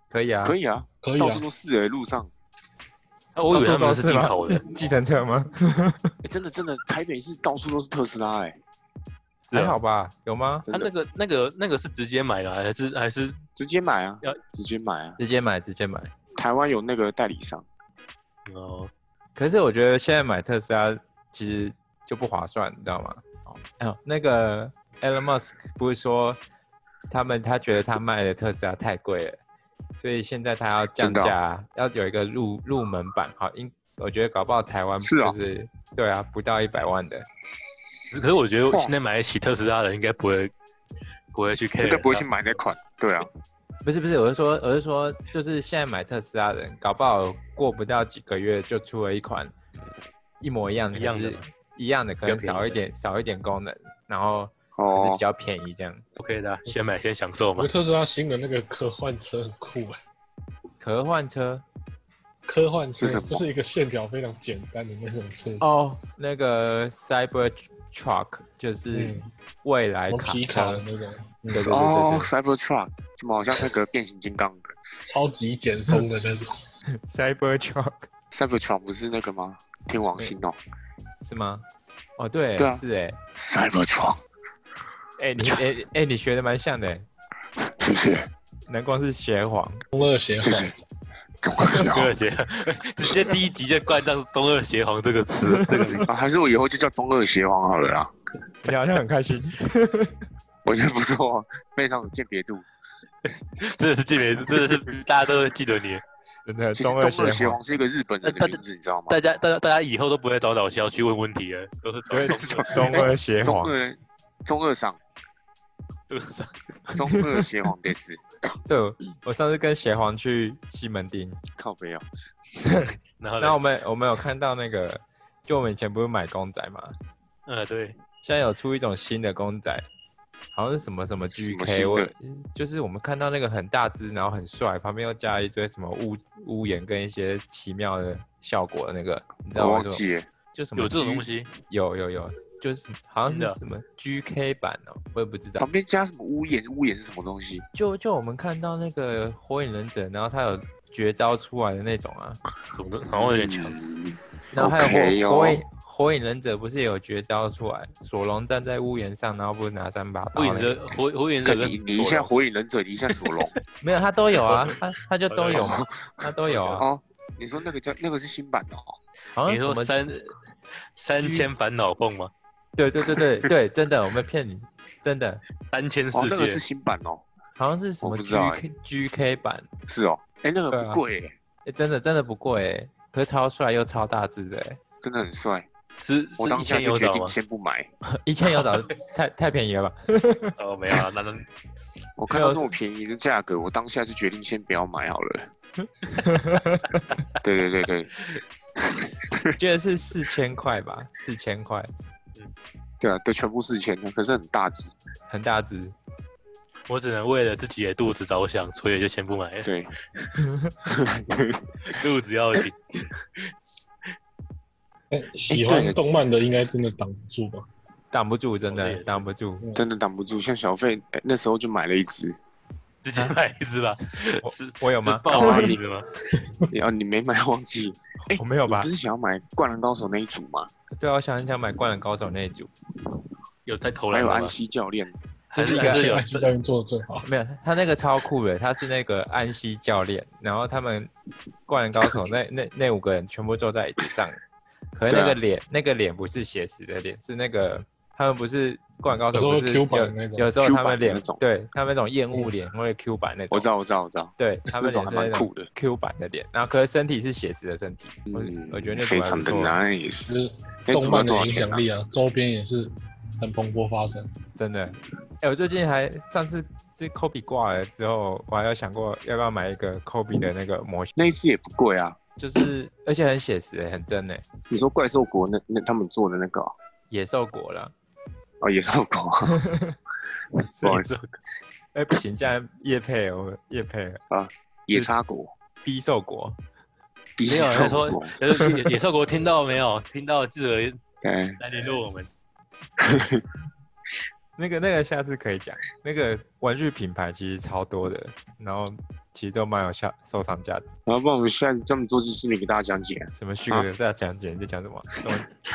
可以啊，啊可以啊，可以到处啊，都是哎，路上。啊，我以为他们到是处进吗口 的，计程车吗？哎，真的真的，台北市到处都是特斯拉，哎，是啊还好吧？有吗？真他啊那的个那个那个是直接买的，还是还是直接买啊要，直接买啊。直接买，直接买。台湾有那个代理商，哦？可是我觉得现在买特斯拉其实就不划算，你知道吗？哦，哎呦那个 Elon Musk 不是说他们他觉得他卖的特斯拉太贵了，所以现在他要降真的哦价，要有一个入入门版。好，应我觉得搞不好台湾是哦就是、对啊，不到一百万的，可是我觉得现在买得起特斯拉的人应该不会不会去 care，应该不会去买那款。对啊，不是不是，我是说我是说，就是现在买特斯拉的人，搞不好过不到几个月就出了一款一模一样的，一样的可是吗一样的，可能比较便少宜一点少一点功能，然后可是比哦，较便宜这样。 OK 的啊，先买先享受我觉嘛得。特斯拉新的那个科幻车很酷哎、可换车科幻车是什么就是一个线条非常简单的那种车子，哦，那个 Cyber Truck 就是嗯未来什么卡皮卡车，的那种，对对对哦对，Cybertruck，怎么好像那个变形金刚的超级简风的那种。对，Cyber Truck Cybertruck 不是那个吗？天王星哦是吗？哦，对，对啊是哎， ，Cybertruck，哎你哎哎你学的蛮像的，谢谢难怪是邪皇，中二邪谢皇谢，中国协 中皇二邪，直接第一集就冠上“中二邪皇”这个 词，这个名字啊，还是我以后就叫中二邪皇好了啦，你好像很开心，我觉得不错，非常有鉴别度。真的是记得，真的是大家都会记得你。真的其实中中二邪二邪皇皇。是一个日本人的呃但是名字，你知道吗？大家，大家，大家以后都不会找老肖去问问题了，都是对找 中二 中 二邪中皇，二中二上这个是中二邪皇得死，对，我上次跟邪皇去西门町，靠背哦，然后那我呢？们我们有看到那个，就我们以前不是买公仔嘛，呃，对，现在有出一种新的公仔，好像是什么什么什么 GK，新我的就是我们看到那个很大只，然后很帅，旁边又加一堆什么屋屋檐跟一些奇妙的效果的那个，你知道我吗？忘记了，就什么有这种 G- 东西，有有有，就是好像真的啊是什么 GK 版哦，我也不知道旁。边加什么屋檐？屋檐是什么东西？就就我们看到那个火影忍者，然后他有绝招出来的那种啊，怎么都好像有点强。嗯然后还有火 OK 哦火影火影忍者不是也有绝招出来？索隆站在屋檐上，然后不是拿三把刀火那影个？忍者，火火影干忍者你跟你一索下隆火影忍者，你一下索隆没有，他都有啊，他他就都有嘛哦，他都有啊，哦。你说那个叫那个是新版的哦，好像你什说么三三千烦恼缝吗？对对对对对，真的，我没骗你，真的，三千哦那个是世界，新版哦，好像是什我么不知道欸 GK GK 版，是哦，哎那对个啊不贵耶，诶真的真的不贵诶，可是超帅又超大只的欸诶，真的很帅，是我是当一下千就有决找吗定？先不买，一千有 找太太便宜了吧？哦，没有啊，那那我看到这么便宜的价格，我当下就决定先不要买好 了。对对对对，我记得是四千块吧，四千块，对啊，对，全部四千的，可是很大只，很大只，我只能为了自己的肚子着想，所以就先不买了。对，肚子要紧，哎喜对了欢动漫的应该真的挡不住吧？挡不住，真哦这也的是挡不住。真的挡不住。像小费、哎那时候就买了一只，自啊己买一只吧。我是我有是吗？爆买一只吗？然哦后你没买 忘记，我没有吧不？是想要买《灌篮高手》那一组吗？对啊，我想很想买《灌篮高手》那一组，有太啊偷还懒有了安吧？西教练，就还是一个还是有安西教练做的最好，没有，他那个超酷的，他是那个安西教练，然后他们灌篮高手那那那五个人全部坐在椅子上，可是对那啊个脸、那个脸不是写实的脸，是那个他们不是灌篮高手有时候不是 Q 版有的那种有时候 Q 他们版的脸那种对他们那种厌恶脸或者 Q 版那种，我知道，我知道，我知道，对他们那种脸是还蛮那种酷的 Q 版的脸，然后可是身体是写实的身体，我我觉得那组嗯还非常不的错，啊 nice。就是那动组要漫多的少影钱啊响？力啊，周边也是很蓬勃发展。真的。哎、我最近还上次这 Kobe 挂了之后，我还有想过要不要买一个 Kobe 的那个模型。那一只也不贵啊。就是而且很写实、欸，很真诶、你说怪兽国那那他们做的那个哦野兽国了。哦，野兽国，不好意思，哎、不行，竟然叶配我们叶配了野叉国，逼兽国，野没有人兽说国，，就是野野兽国听到没有？听到记得对，来联络我们。那个那个下次可以讲。那个玩具品牌其实超多的，然后其实都蛮有下收藏价值。然后帮我们下次专门做这视频给大家讲解。什么旭哥在讲解，你在讲什么？什么